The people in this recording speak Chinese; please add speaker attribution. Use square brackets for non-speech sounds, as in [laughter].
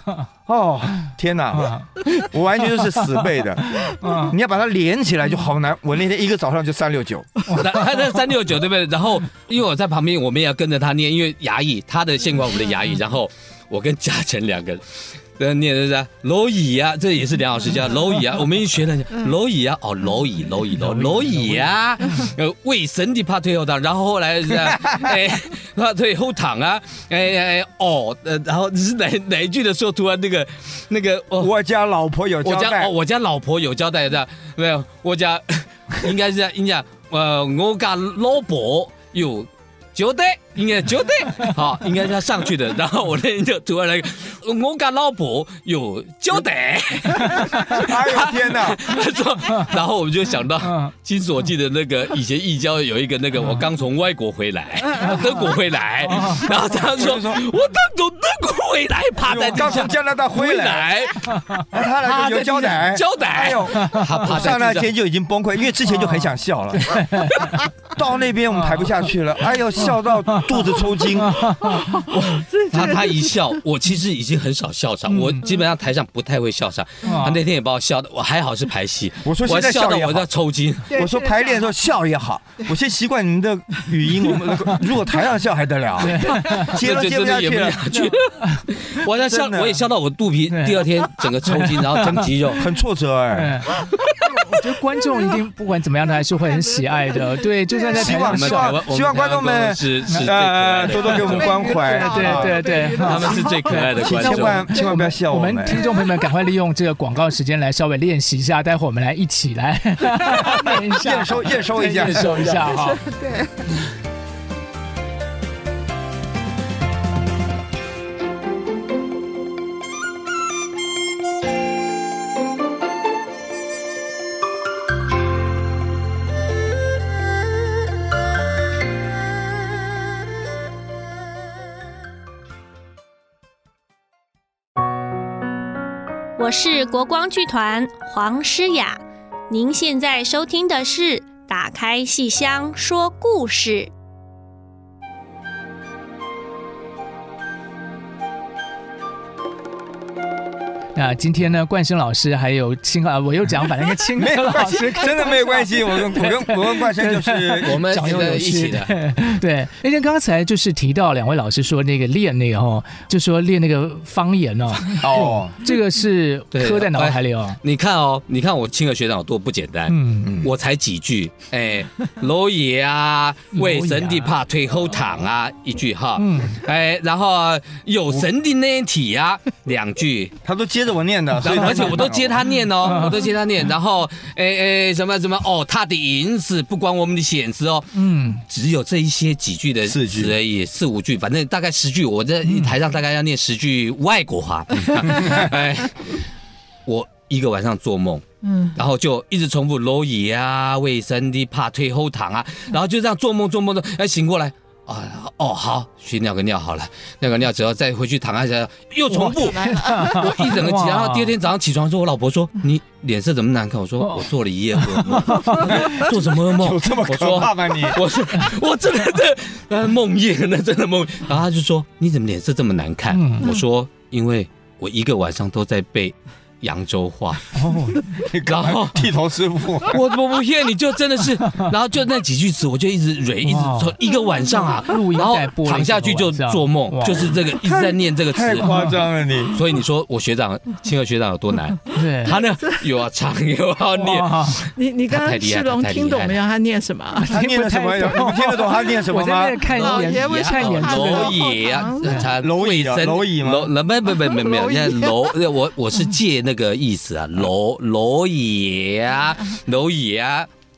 Speaker 1: 哦，天哪，
Speaker 2: 啊，
Speaker 1: 我完全就是死背的，
Speaker 2: 啊，
Speaker 1: 你要把它连起来就好难，我那天一个早上就三六九，
Speaker 3: [laughs] 那他那三六九对不对？然后因为我在旁边，我们也要跟着他念，因为牙医他的县管我们的牙医，然后我跟嘉诚两个人。 [laughs] 在念的是啊蝼蚁啊，这也是梁老师教蝼蚁啊，我们一学的蝼蚁啊，哦，蝼蚁，蝼蚁，蝼蝼蚁啊，呃，为神的怕退后躺，然后后来是啊哎，怕退后躺啊，哎哎哦，呃，然后是哪哪一句的时候，突然那个那个哦，
Speaker 1: 我家老婆有
Speaker 3: 我
Speaker 1: 交
Speaker 3: 家
Speaker 1: 代
Speaker 3: 哦，，我家老婆有交代的，没有？我家应该是这样，应该呃，我家老婆有交代，应该交代，好，应该是要上去的。然后我那天就突然来一个，我家老婆有交代，
Speaker 1: [laughs] 哎呦天哪！
Speaker 3: 他说，然后我们就想到
Speaker 2: 嗯，
Speaker 3: 其实我记得那个以前义交有一个那个，我刚从外国回来，
Speaker 1: 嗯
Speaker 3: 德国回来，
Speaker 1: 哦
Speaker 3: 然后他说，我刚从德国回来，趴
Speaker 1: 我
Speaker 3: 在地
Speaker 1: 哎刚
Speaker 3: 上
Speaker 1: 从加拿大回
Speaker 3: 回
Speaker 1: 来，
Speaker 3: 来，
Speaker 1: 啊他
Speaker 3: 趴
Speaker 1: 来
Speaker 3: 在
Speaker 1: 有
Speaker 3: 地
Speaker 1: 交
Speaker 3: 上
Speaker 1: 代，
Speaker 3: 交代，
Speaker 1: 哎呦，
Speaker 3: 他趴
Speaker 1: 上
Speaker 3: 在
Speaker 1: 那
Speaker 3: 地上
Speaker 1: 天就已经崩溃，因为之前就很想笑了，到那边我们排不下去了，哎呦，笑到肚子抽筋，
Speaker 3: [laughs] 他他一笑，我其实已经很少笑场，我
Speaker 1: 嗯
Speaker 3: 基本上台上不太会笑场。他那天也把我笑的，我还好是排戏，
Speaker 1: 我说
Speaker 3: 我
Speaker 1: 现在
Speaker 3: 笑
Speaker 1: 笑
Speaker 3: 到
Speaker 1: 也
Speaker 3: 我在
Speaker 1: 好。
Speaker 3: 抽筋。
Speaker 4: 对
Speaker 1: 我说排练的时候笑也好，我先习惯你们的语音。我们如果台上笑还得了， [laughs] 接都
Speaker 3: 就
Speaker 1: 接不
Speaker 3: 真
Speaker 1: 下
Speaker 3: 的
Speaker 1: 去
Speaker 3: 演不
Speaker 1: 了，
Speaker 3: 下去， [laughs] 我在笑，
Speaker 1: 真的
Speaker 3: 我也笑到我肚皮，第二天整个抽筋，然后长肌肉。
Speaker 1: 很挫折哎。
Speaker 2: 嗯，我觉得观众一定不管怎么样，他还是会很喜爱的。对，就算在台
Speaker 1: 希望
Speaker 2: 上
Speaker 3: 我们
Speaker 2: 笑，
Speaker 1: 希望
Speaker 3: 台湾
Speaker 1: 希望观众们
Speaker 3: 是是最可爱
Speaker 1: 呃，
Speaker 3: 的
Speaker 1: 多多给我们关怀，啊
Speaker 2: 对对对，
Speaker 3: 他们是最可爱 [laughs] 的
Speaker 1: 请
Speaker 3: 观众。
Speaker 1: 千万千万不要笑
Speaker 2: 我
Speaker 1: 我
Speaker 2: 们
Speaker 1: 们。
Speaker 2: 听众朋友们赶快利用这个广告时间来稍微练习一下，待会我们来一起来 [laughs] 练一下
Speaker 1: 验收验收一下
Speaker 2: 验收一下哈。
Speaker 5: 我是国光剧团黄诗雅。您现在收听的是《打开戏箱说故事》。
Speaker 2: 那今天呢，冠生老师还有青啊，我又讲反了，跟青
Speaker 1: 没
Speaker 2: 哥
Speaker 1: 有
Speaker 2: 老
Speaker 1: 关系
Speaker 2: 师，
Speaker 1: 真的没有关系。我跟我跟我跟冠生
Speaker 3: [laughs]
Speaker 1: 就是
Speaker 3: 我们
Speaker 2: 讲
Speaker 3: 现
Speaker 2: 又
Speaker 3: 在
Speaker 2: 有
Speaker 3: 一起
Speaker 2: 趣
Speaker 3: 的，
Speaker 2: 对，那天刚才就是提到两位老师说那个练那个哦，就说练那个方言
Speaker 3: [laughs]
Speaker 2: 哦，
Speaker 1: 哦，
Speaker 2: 这个是
Speaker 3: 对哎
Speaker 2: 刻在脑海里哦。
Speaker 3: 你看哦，你看我亲儿学长有多不简单，
Speaker 2: 嗯，
Speaker 3: 我才几句，哎，蝼爷啊，为神的怕腿后躺啊，一句哈，
Speaker 2: 嗯
Speaker 3: 哎，然后啊有神的那一体啊，两
Speaker 2: [laughs]
Speaker 3: 句，
Speaker 1: 他都接着我念的，所
Speaker 3: 然
Speaker 1: 以
Speaker 3: 后而且我都接他念哦
Speaker 2: 嗯，
Speaker 3: 我都接他念，然后哎哎什么什么哦，他的银子不关我们的显示哦，
Speaker 2: 嗯，
Speaker 3: 只有这一些几句的
Speaker 1: 四句
Speaker 3: 词而已，四五句，反正大概十句。我在台上大概要念十句外
Speaker 1: [laughs]
Speaker 3: 国话。哎，我一个晚上做梦，
Speaker 4: 嗯，
Speaker 3: 然后就一直重复“蝼蚁啊，卫生的怕退后躺啊”，然后就这样做梦做梦的，哎，醒过来。啊哦好，去尿个尿好了，尿个尿之后再回去躺下去，又重复，我 [laughs] 一整个起，
Speaker 2: 哇
Speaker 3: 然后第二天早上起床的时候，我老婆说你脸色怎么难看？我说我做了一夜噩梦，她说做什么噩梦？
Speaker 1: 有这么
Speaker 3: 我
Speaker 1: 可
Speaker 3: 说
Speaker 1: 怕吗你？
Speaker 3: 我是我真的这呃梦魇，那真的梦。然后他就说：“你怎么脸色这么难看？”
Speaker 2: 嗯
Speaker 3: 我说：“因为我一个晚上都在背扬州话。
Speaker 2: [laughs]
Speaker 1: 你干嘛
Speaker 3: 然后
Speaker 1: 剃头师傅，
Speaker 3: 我”我不骗你，就真
Speaker 2: [laughs]
Speaker 3: 的是，然后就那几句词，我就一直蕊，一直
Speaker 2: 哇
Speaker 3: 从一个晚上啊，
Speaker 2: 录音
Speaker 3: 然后
Speaker 2: 带播了一整个晚上
Speaker 3: 躺下去就做梦
Speaker 2: 啊哇，
Speaker 3: 就是这个一直在念这个词
Speaker 1: 太。
Speaker 3: 啊
Speaker 1: 夸张了你！
Speaker 3: 所以你说我学长，清河学长有多难？
Speaker 2: 对，
Speaker 3: 他啊呢又要唱又要念，
Speaker 2: 哇
Speaker 4: 你你刚
Speaker 3: 他太
Speaker 4: 刚
Speaker 3: 厉害
Speaker 4: 世龙
Speaker 3: 他太厉害
Speaker 4: 听懂没有？他念什么啊？
Speaker 1: 他念的什么？你们听得懂他念什么
Speaker 2: 我在
Speaker 1: 吗
Speaker 2: 那？看
Speaker 4: 老
Speaker 2: 演
Speaker 4: 爷为什么
Speaker 2: 看演
Speaker 4: 怕
Speaker 2: 出
Speaker 4: 老
Speaker 3: 蝼
Speaker 2: 的，
Speaker 3: 蚁啊，它
Speaker 1: 蝼蚁啊
Speaker 3: 卫生
Speaker 1: 蝼蚁吗
Speaker 3: 蝼蝼不不不不没有，那蝼我我是借那个意思啊，蝼蝼蚁啊，蝼蚁啊。